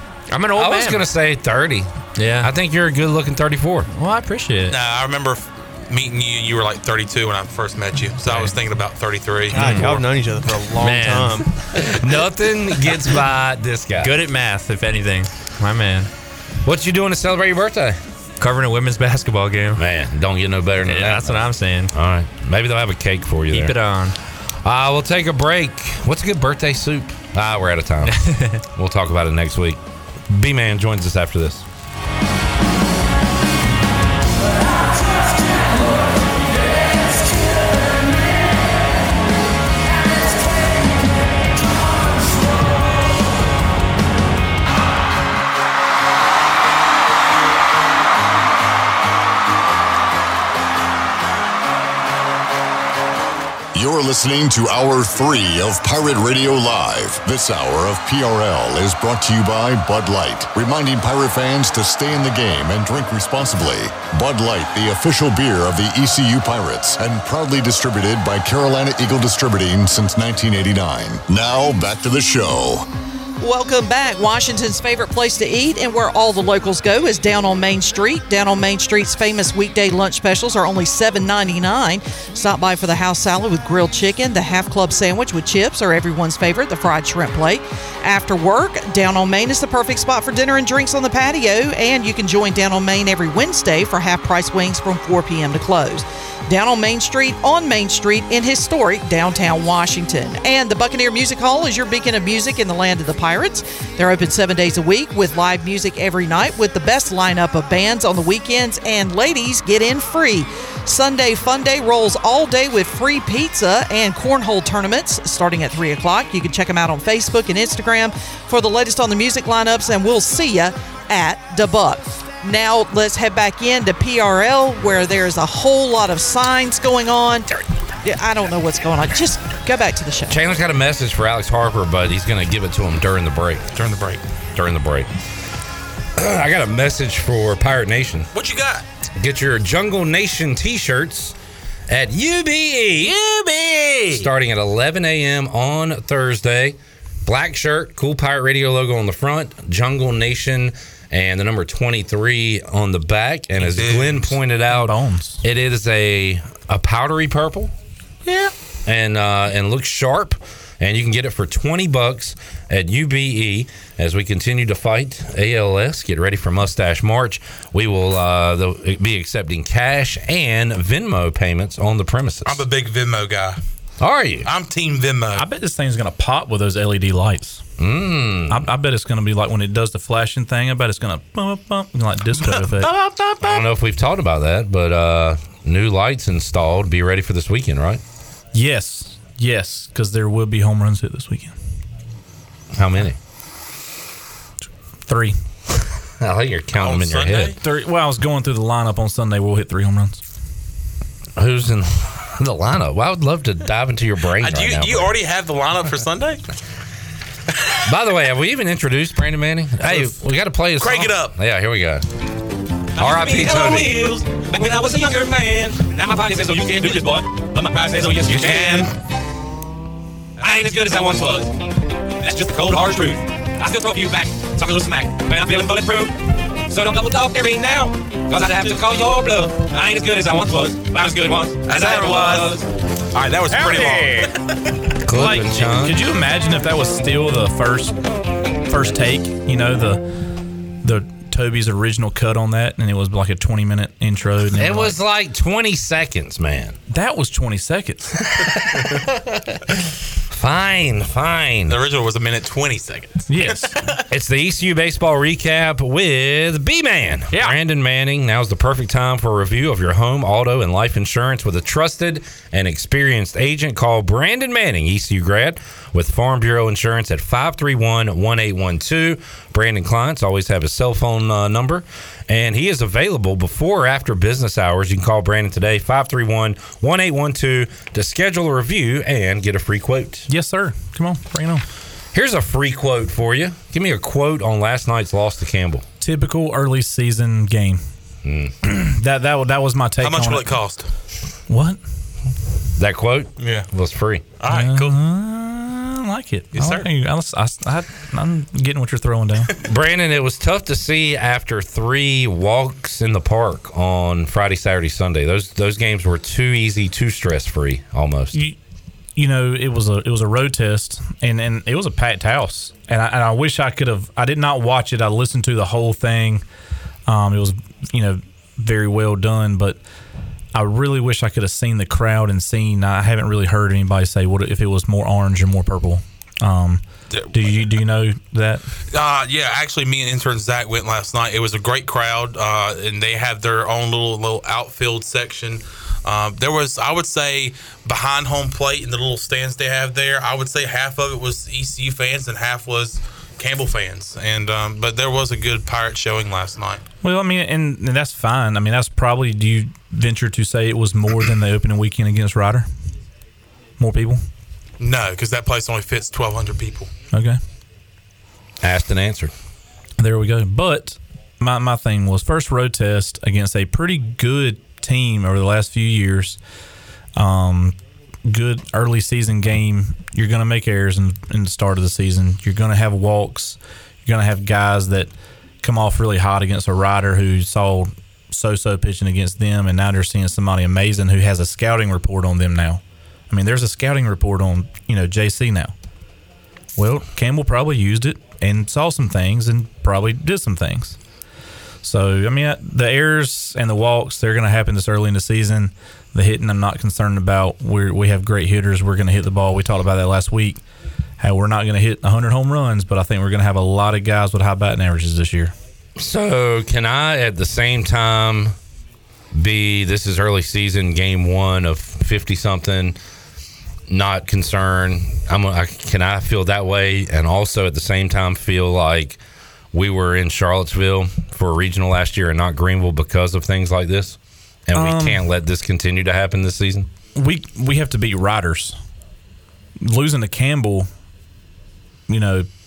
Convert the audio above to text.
I'm an old I man. was gonna say 30. Yeah. I think you're a good looking 34. Well, I appreciate it. Nah, I remember f- meeting you. You were like 32 when I first met you, so I was thinking about 33. God, y'all have known each other for a long Man. time. Nothing gets by this guy. Good at math, if anything. My man. What you doing to celebrate your birthday? Covering a women's basketball game. Man, don't get no better than Yeah, that. that's what I'm saying. All right. Maybe they'll have a cake for you. Keep there. it on. Uh, we'll take a break. What's a good birthday soup? Ah, we're out of time. we'll talk about it next week. B Man joins us after this. You're listening to Hour 3 of Pirate Radio Live. This hour of PRL is brought to you by Bud Light, reminding pirate fans to stay in the game and drink responsibly. Bud Light, the official beer of the ECU Pirates, and proudly distributed by Carolina Eagle Distributing since 1989. Now, back to the show. Welcome back. Washington's favorite place to eat and where all the locals go is down on Main Street. Down on Main Street's famous weekday lunch specials are only $7.99. Stop by for the house salad with grilled chicken, the half club sandwich with chips, or everyone's favorite, the fried shrimp plate. After work, Down on Main is the perfect spot for dinner and drinks on the patio, and you can join Down on Main every Wednesday for half price wings from 4 p.m. to close. Down on Main Street, on Main Street in historic downtown Washington. And the Buccaneer Music Hall is your beacon of music in the land of the pirates. They're open seven days a week with live music every night with the best lineup of bands on the weekends, and ladies get in free. Sunday Fun Day rolls all day with free pizza and cornhole tournaments starting at 3 o'clock. You can check them out on Facebook and Instagram for the latest on the music lineups, and we'll see you at the Buck. Now let's head back into PRL where there's a whole lot of signs going on. Yeah, I don't know what's going on. Just go back to the show. Chandler's got a message for Alex Harper, but he's going to give it to him during the break. During the break. During the break. I got a message for Pirate Nation. What you got? Get your Jungle Nation t shirts at UBE. UBE! Starting at 11 a.m. on Thursday. Black shirt, cool Pirate Radio logo on the front, Jungle Nation, and the number 23 on the back. And as Glenn pointed out, it is a, a powdery purple. Yeah. And, uh, and looks sharp. And you can get it for 20 bucks at UBE as we continue to fight ALS. Get ready for Mustache March. We will uh, they'll be accepting cash and Venmo payments on the premises. I'm a big Venmo guy. Are you? I'm Team Venmo. I bet this thing's going to pop with those LED lights. Mm. I, I bet it's going to be like when it does the flashing thing. I bet it's going to bump, bump, bump, like disco effect. I don't know if we've talked about that, but uh, new lights installed. Be ready for this weekend, right? Yes, yes, because there will be home runs hit this weekend. How many? Three. I like you're counting them in your head. Three. Well, I was going through the lineup on Sunday. We'll hit three home runs. Who's in the lineup? Well, I would love to dive into your brain Uh, right do you, now. you already have the lineup for Sunday? By the way, have we even introduced Brandon Manning? Hey, we got to play his Crank song. it up. Yeah, here we go. R.I.P. R.I.P. Tony. Back when I was a younger man. Now my body says, oh, you can't do this, boy. But my pride says, oh, yes, you can. I ain't as good as I once was. That's just the cold, hard truth. I still throw a few back, talk a little smack. Man, I'm feeling bulletproof. So don't double talk to me now, cause I'd have to call your bluff. I ain't as good as I once was, but I'm as good once as I ever was. All right, that was pretty long. like, could you imagine if that was still the first first take? You know the the Toby's original cut on that, and it was like a twenty minute intro. And It was like 20 seconds, man. That was twenty seconds. Fine, fine. The original was a minute 20 seconds. Yes. it's the ECU baseball recap with B Man. Yeah. Brandon Manning. Now's the perfect time for a review of your home, auto, and life insurance with a trusted and experienced agent. Call Brandon Manning, ECU grad, with Farm Bureau Insurance at 531 1812. Brandon clients always have his cell phone uh, number, and he is available before or after business hours. You can call Brandon today, 531 1812, to schedule a review and get a free quote. Yes, sir. Come on, bring it on. Here's a free quote for you. Give me a quote on last night's loss to Campbell. Typical early season Hmm. game. that that wa- that was my take. How much on will it cost? What? That quote, yeah, was free. All right, cool. Uh, I like it. Yes, sir. I, am getting what you're throwing down. Brandon, it was tough to see after three walks in the park on Friday, Saturday, Sunday. Those those games were too easy, too stress free, almost. you, you know, it was a it was a road test, and and it was a packed house, and I, and I wish I could have. I did not watch it. I listened to the whole thing. Um, it was you know very well done, but I really wish I could have seen the crowd and seen. I haven't really heard anybody say what if it was more orange or more purple. Um, do you do you know that? Uh, yeah, actually, me and intern Zach went last night. It was a great crowd, uh, and they have their own little little outfield section. Um, there was, I would say, behind home plate in the little stands they have there. I would say half of it was ECU fans and half was Campbell fans. And um, but there was a good pirate showing last night. Well, I mean, and, and that's fine. I mean, that's probably. Do you venture to say it was more than the opening weekend against Ryder? More people. No, because that place only fits twelve hundred people. Okay. Asked and answered. There we go. But my, my thing was first road test against a pretty good team over the last few years. Um, good early season game. You're going to make errors in, in the start of the season. You're going to have walks. You're going to have guys that come off really hot against a rider who saw so so pitching against them, and now they're seeing somebody amazing who has a scouting report on them now. I mean, there's a scouting report on you know JC now. Well, Campbell probably used it and saw some things and probably did some things. So, I mean, the errors and the walks, they're going to happen this early in the season. The hitting, I'm not concerned about. We're, we have great hitters. We're going to hit the ball. We talked about that last week. How we're not going to hit 100 home runs, but I think we're going to have a lot of guys with high batting averages this year. So, can I at the same time be this is early season game one of 50 something, not concerned? I'm I, can I feel that way and also at the same time feel like we were in Charlottesville for a regional last year and not Greenville because of things like this? And we Um, can't let this continue to happen this season? we we have to beat Riders. Losing to Campbell, you know,